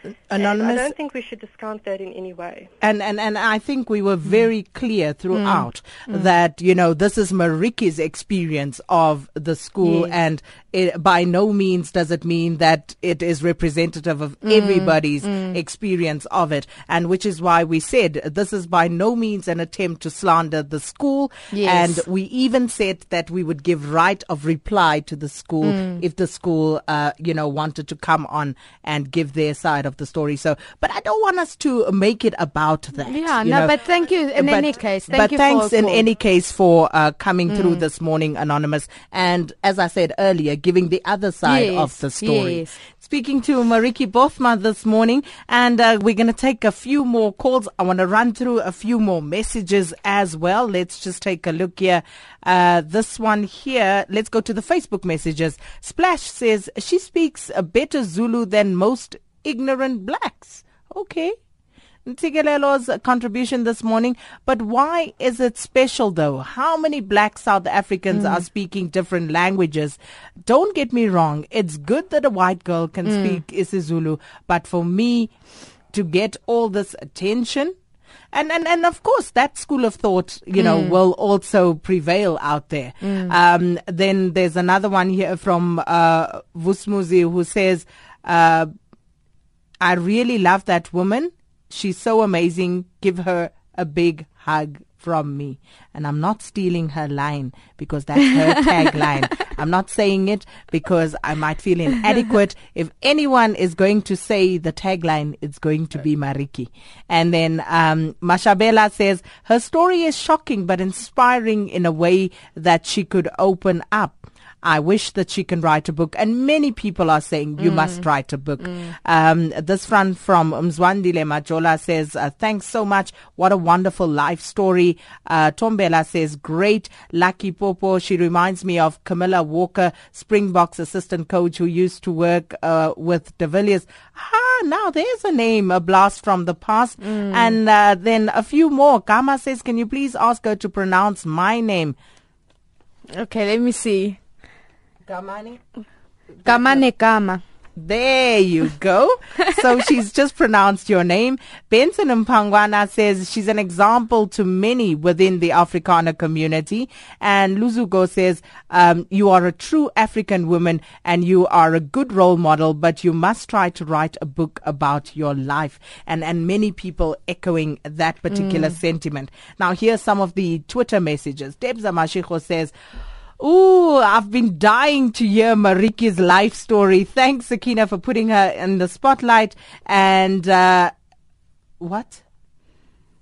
And I don't think we should discount that in any way. And, and, and I think we were very clear throughout that, you know, this is Maritjie's experience of the school Yes. and it, by no means does it mean that it is representative of Mm, everybody's experience of it. And which is why we said this is by no means an attempt to slander the school. Yes. And we even said that we would give right of reply to the school Mm. if the school, uh, you know, wanted to come on and give their side of the story. So, but I don't want us to make it about that. Yeah, no, know. but thank you in But- any case. Thank but you thanks in any case for uh, coming through Mm. this morning, Anonymous. And as I said earlier, giving the other side of the story. yes. Speaking to Maritjie Bothma this morning, and uh, we're going to take a few more calls. I want to run through a few more messages as well. Let's just take a look here. Uh, this one here, let's go to the Facebook messages. Splash says she speaks a better Zulu than most ignorant blacks. Okay. Ntigelelo's contribution this morning, but why is it special though? How many black South Africans Mm. are speaking different languages? Don't get me wrong, it's good that a white girl can Mm. speak isiZulu, but for me to get all this attention, and, and, and of course that school of thought, you know, Mm. will also prevail out there. Mm. Um, then there's another one here from, uh, Vusmuzi who says, uh, I really love that woman. She's so amazing. Give her a big hug from me. And I'm not stealing her line because that's her tagline. I'm not saying it because I might feel inadequate. If anyone is going to say the tagline, it's going to be Maritjie. And then um, Mashabela says her story is shocking but inspiring in a way that she could open up. I wish that she can write a book, and many people are saying you Mm. must write a book. Um, this front from Mzwandile Majola says, uh, "Thanks so much. What a wonderful life story." Uh, Tombela says, "Great, Lucky Popo." She reminds me of Camilla Walker, Springboks assistant coach who used to work uh, with De Villiers. Ah, now there's a name, a blast from the past, Mm. and uh, then a few more. Gama says, "Can you please ask her to pronounce my name?" Okay, let me see. Gamani? Gamane Gama. There you go. so she's just pronounced your name. Benson Mpangwana says she's an example to many within the Afrikaner community. And Luzugo says, um, you are a true African woman and you are a good role model, but you must try to write a book about your life. And, and many people echoing that particular Mm. sentiment. Now here's some of the Twitter messages. Debza Mashiko says, Ooh, I've been dying to hear Maritjie's life story. Thanks, Sakina, for putting her in the spotlight. And, uh, what?